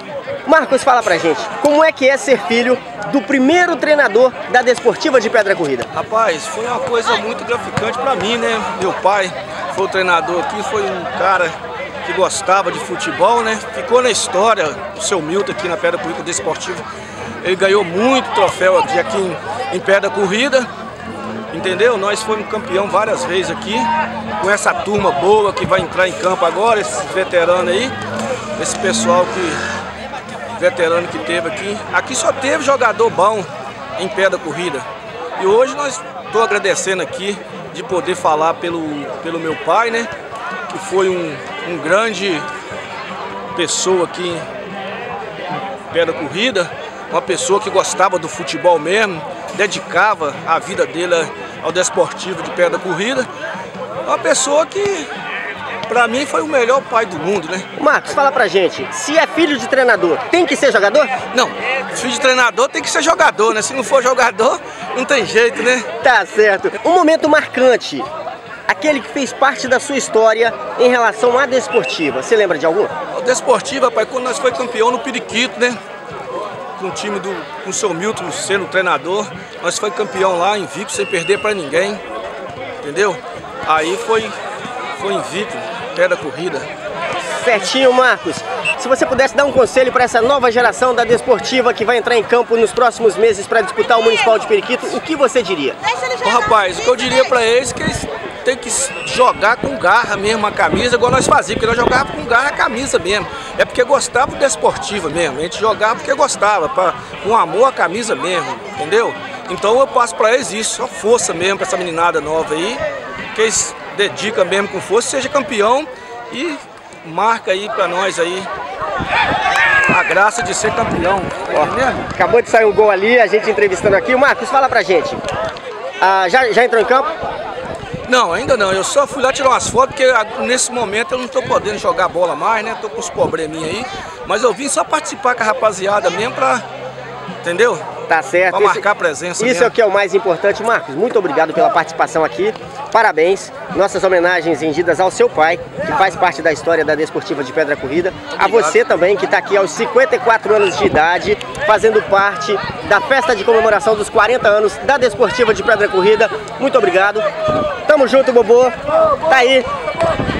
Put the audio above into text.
Marcos, fala pra gente, como é que é ser filho do primeiro treinador da Desportiva de Pedra Corrida? Rapaz, foi uma coisa muito graficante pra mim, né? Meu pai foi o treinador aqui, foi um cara que gostava de futebol, né? Ficou na história o seu Milton aqui na Pedra Corrida Desportiva. Ele ganhou muito troféu aqui, aqui em, em Pedra Corrida, entendeu? Nós fomos campeão várias vezes aqui, com essa turma boa que vai entrar em campo agora, esses veteranos aí esse pessoal que veterano que teve aqui. Aqui só teve jogador bom em pé da corrida. E hoje nós estou agradecendo aqui de poder falar pelo, pelo meu pai, né? Que foi um, um grande pessoa aqui em pé da corrida, uma pessoa que gostava do futebol mesmo, dedicava a vida dele ao desportivo de pé da corrida. Uma pessoa que Pra mim foi o melhor pai do mundo, né? Marcos, fala pra gente, se é filho de treinador, tem que ser jogador? Não, filho de treinador tem que ser jogador, né? Se não for jogador, não tem jeito, né? Tá certo. Um momento marcante, aquele que fez parte da sua história em relação à desportiva. Você lembra de algum? A desportiva, pai, quando nós foi campeão no Periquito, né? Com o time do com o seu Milton sendo treinador, nós foi campeão lá invicto sem perder para ninguém. Entendeu? Aí foi foi invicto pé da corrida. Certinho, Marcos. Se você pudesse dar um conselho para essa nova geração da desportiva que vai entrar em campo nos próximos meses para disputar o Municipal de Periquito, o que você diria? Oh, rapaz, o que eu diria para eles é que eles têm que jogar com garra mesmo a camisa, igual nós fazíamos, porque nós jogávamos com garra a camisa mesmo. É porque gostava desportiva mesmo, a gente jogava porque gostava, pra, com amor a camisa mesmo, entendeu? Então eu passo para eles isso, só força mesmo para essa meninada nova aí, que eles dedica mesmo com força, seja campeão e marca aí para nós aí a graça de ser campeão. Ó, acabou de sair um gol ali, a gente entrevistando aqui. O Marcos, fala pra gente. Ah, já, já entrou em campo? Não, ainda não. Eu só fui lá tirar umas fotos, porque nesse momento eu não estou podendo jogar bola mais, né? Tô com os probleminha aí. Mas eu vim só participar com a rapaziada mesmo pra. Entendeu? Tá certo. Pra marcar presença Isso mesmo. é o que é o mais importante. Marcos, muito obrigado pela participação aqui. Parabéns. Nossas homenagens rendidas ao seu pai, que faz parte da história da Desportiva de Pedra Corrida. Obrigado. A você também, que está aqui aos 54 anos de idade, fazendo parte da festa de comemoração dos 40 anos da Desportiva de Pedra Corrida. Muito obrigado. Tamo junto, Bobô. Tá aí.